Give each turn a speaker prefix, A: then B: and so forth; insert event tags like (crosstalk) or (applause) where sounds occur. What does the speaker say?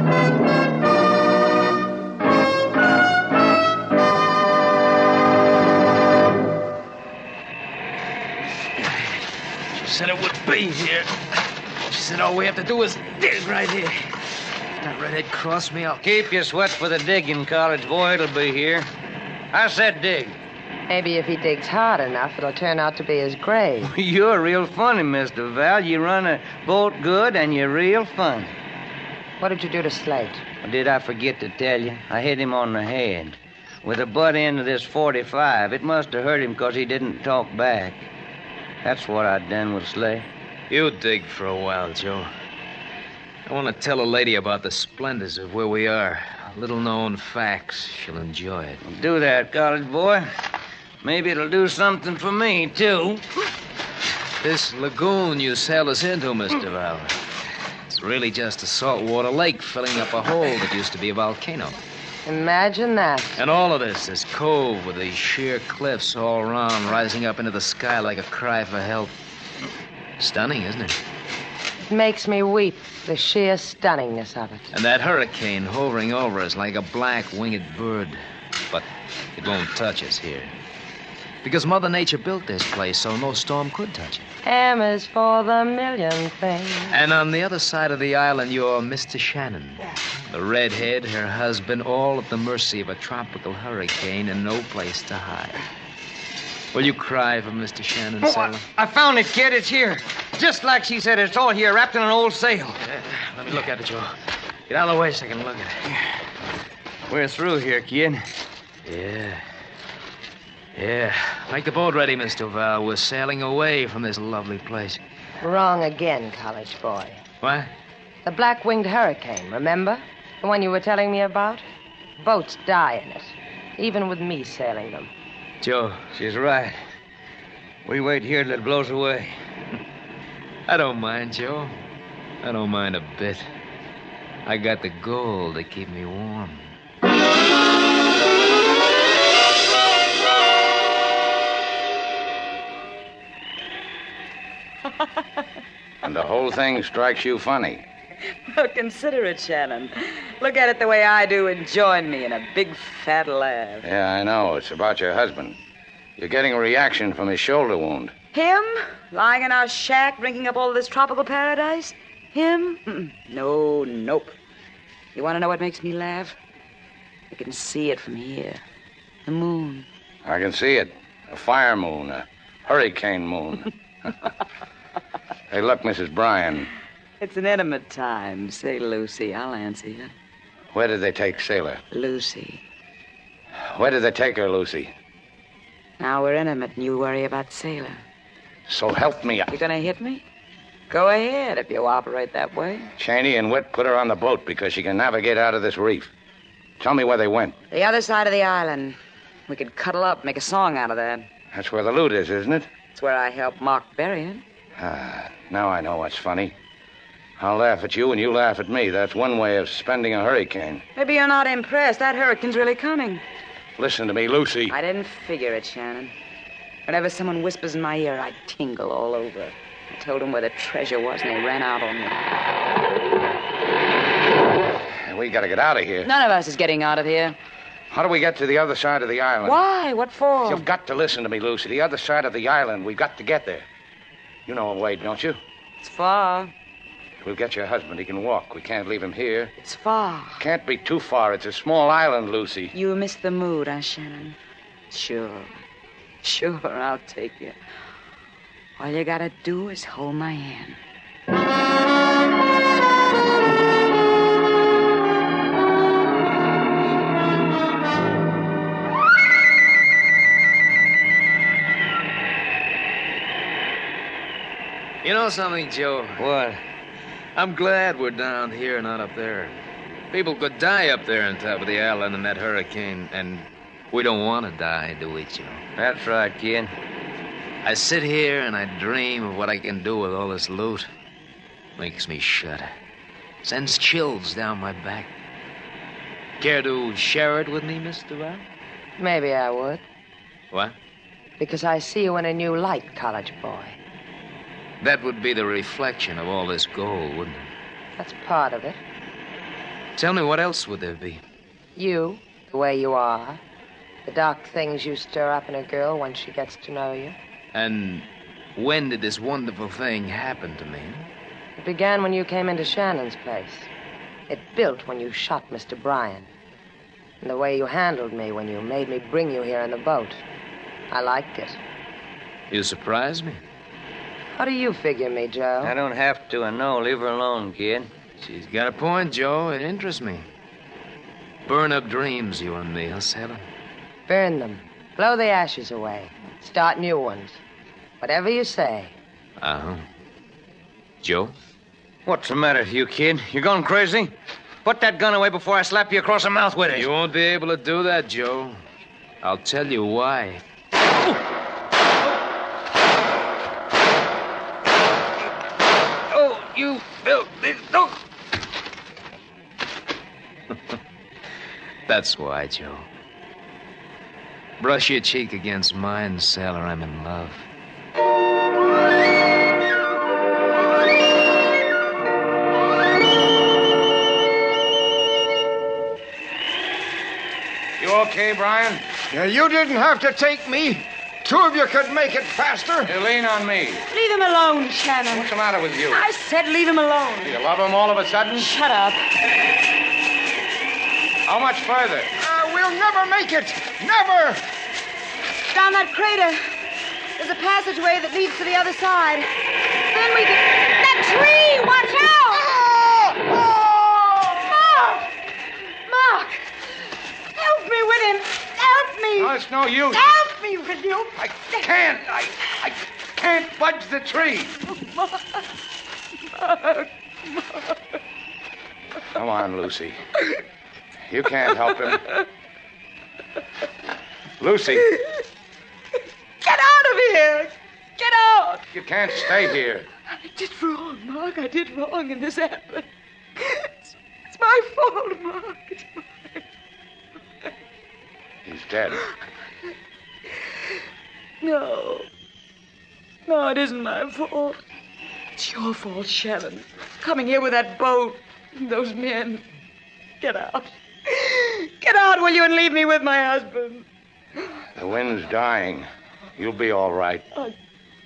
A: She said it would be here. She said all we have to do is dig right here. That redhead crossed me up.
B: Keep your sweat for the digging, college boy. It'll be here. I said dig. (laughs)
C: Maybe if he digs hard enough, it'll turn out to be his grave.
B: You're real funny, Mr. Val. You run a boat good, and you're real funny.
C: What did you do to Slate?
B: Did I forget to tell you? I hit him on the head with the butt end of this 45. It must have hurt him because he didn't talk back. That's what I done with Slate.
A: You dig for a while, Joe. I want to tell a lady about the splendors of where we are. Little known facts. She'll enjoy it.
B: Do that, college boy. Maybe it'll do something for me, too.
A: This lagoon you sailed us into, Mr. Val. It's really just a saltwater lake filling up a hole that used to be a volcano.
C: Imagine that.
A: And all of this, this cove with these sheer cliffs all around, rising up into the sky like a cry for help. Stunning, isn't it?
C: It makes me weep, the sheer stunningness of it.
A: And that hurricane hovering over us like a black winged bird. But it won't touch us here. Because Mother Nature built this place so no storm could touch it.
C: M is for the million things.
A: And on the other side of the island, you're Mr. Shannon. The redhead, her husband, all at the mercy of a tropical hurricane and no place to hide. Will you cry for Mr. Shannon,
B: Oh,
A: Sailor?
B: I, I found it, kid. It's here. Just like she said, it's all here, wrapped in an old sail.
A: Let me look at it, Joe. Get out of the way so I can look at
B: We're through here, kid.
A: it. Yeah. Yeah. Make the boat ready, Mr. Val. We're sailing away from this lovely place.
C: Wrong again, college boy.
A: What?
C: The black winged hurricane, remember? The one you were telling me about? Boats die in it, even with me sailing them.
B: Joe, she's right. We wait here till it blows away.
A: I don't mind, Joe. I don't mind a bit. I got the gold to keep me warm.
D: And the whole thing strikes you funny.
E: (laughs) Well, consider it, Shannon. Look at it the way I do and join me in a big fat laugh.
D: Yeah, I know. It's about your husband. You're getting a reaction from his shoulder wound.
E: Him? Lying in our shack, drinking up all this tropical paradise? Him? Mm-mm. No, nope. You want to know what makes me laugh? I can see it from here. The moon.
D: I can see it. A fire moon, a
E: (laughs)
D: hurricane moon. hey, look, Mrs. Bryan.
E: It's an intimate time. Say, Lucy, I'll answer you.
D: Where did they take Sailor?
E: Lucy.
D: Where did they take her, Lucy?
E: Now we're intimate and you worry about Sailor.
D: So help me up.
E: You gonna hit me? Go ahead if you operate that way.
D: Cheney and Witt put her on the boat because she can navigate out of this reef. Tell me where they went.
E: The other side of the island. We could cuddle up, make a song out of that.
D: That's where the loot is, isn't it?
E: It's where I helped Mark bury it.
D: Ah, now I know what's funny. I'll laugh at you and you laugh at me. That's one way of spending a hurricane.
E: Maybe you're not impressed. That hurricane's really coming.
D: Listen to me, Lucy.
E: I didn't figure it, Shannon. Whenever someone whispers in my ear, I tingle all over. I told them where the treasure was, and they ran out on me.
D: We gotta get out of here.
E: None of us is getting out of here.
D: How do we get to the other side of the island?
E: Why? What for?
D: You've got to listen to me, Lucy. The other side of the island. We've got to get there. You know a way, don't you?
E: It's far.
D: We'll get your husband. He can walk. We can't leave him here.
E: It's far.
D: Can't be too far. It's a small island, Lucy.
E: You missed the mood, huh, Shannon? Sure. Sure, I'll take you. All you gotta do is hold my hand.
A: You know something, Joe? What? I'm glad we're down here, not up there. People could die up there on top of the island in that hurricane, and we don't want to die, do we, Joe? That's right, kid. I sit here and I dream of what I can do with all this loot. Makes me shudder. Sends chills down my back. Care to share it with me, Mr. Val?
C: Maybe I would.
A: What?
C: Because I see you in a new light, college boy.
A: That would be the reflection of all this gold, wouldn't it?
C: That's part of it.
A: Tell me, what else would there be?
C: You, the way you are, the dark things you stir up in a girl when she gets to know you.
A: And when did this wonderful thing happen to me?
C: It began when you came into Shannon's place. It built when you shot Mr. Bryan. And the way you handled me when you made me bring you here in the boat. I liked it.
A: You surprised me.
C: How do you figure me, Joe?
B: I don't have to, I know. Leave her alone, kid.
A: She's got a point, Joe. It interests me. Burn up dreams, you and me, huh, Sailor?
C: Burn them. Blow the ashes away. Start new ones. Whatever you say.
A: Uh huh. Joe?
B: What's the matter with you, kid? You're going crazy? Put that gun away before I slap you across the mouth with it.
A: You won't be able to do
B: (laughs)
A: that, Joe. I'll tell you why.
B: Oh, you built this. No.
A: That's why, Joe. Brush your cheek against mine, Sailor. I'm in love.
D: You okay, Brian?
F: Yeah, you didn't have to take me. Two of you could make it faster.
D: You lean on me.
E: Leave him alone, Shannon.
D: What's the matter with you?
E: I said leave him alone.
D: Do you love him all of a sudden?
E: Shut up.
D: How much further?
F: Uh, we'll never make it. Never.
E: Down that crater. There's a passageway that leads to the other side. Then we can. That tree! Watch out!
B: Ah!
E: Mark! Mark! Help me with him! Help me!
D: No, it's no use.
E: Help me with you!
D: I can't. I, I can't budge the tree.
E: Mark! Mark! Mark!
D: Come on, Lucy. You can't help him. Lucy,
E: Get out of here! Get out!
D: you can't stay here.
E: I did wrong, Mark. I did wrong, and this happened. It's, it's my fault, Mark. It's my...
D: He's dead.
E: No. No, it isn't my fault. It's your fault, Shannon. Coming here with that boat and those men. Get out. Get out, will you, and leave me with my husband.
D: The wind's dying. You'll be all right.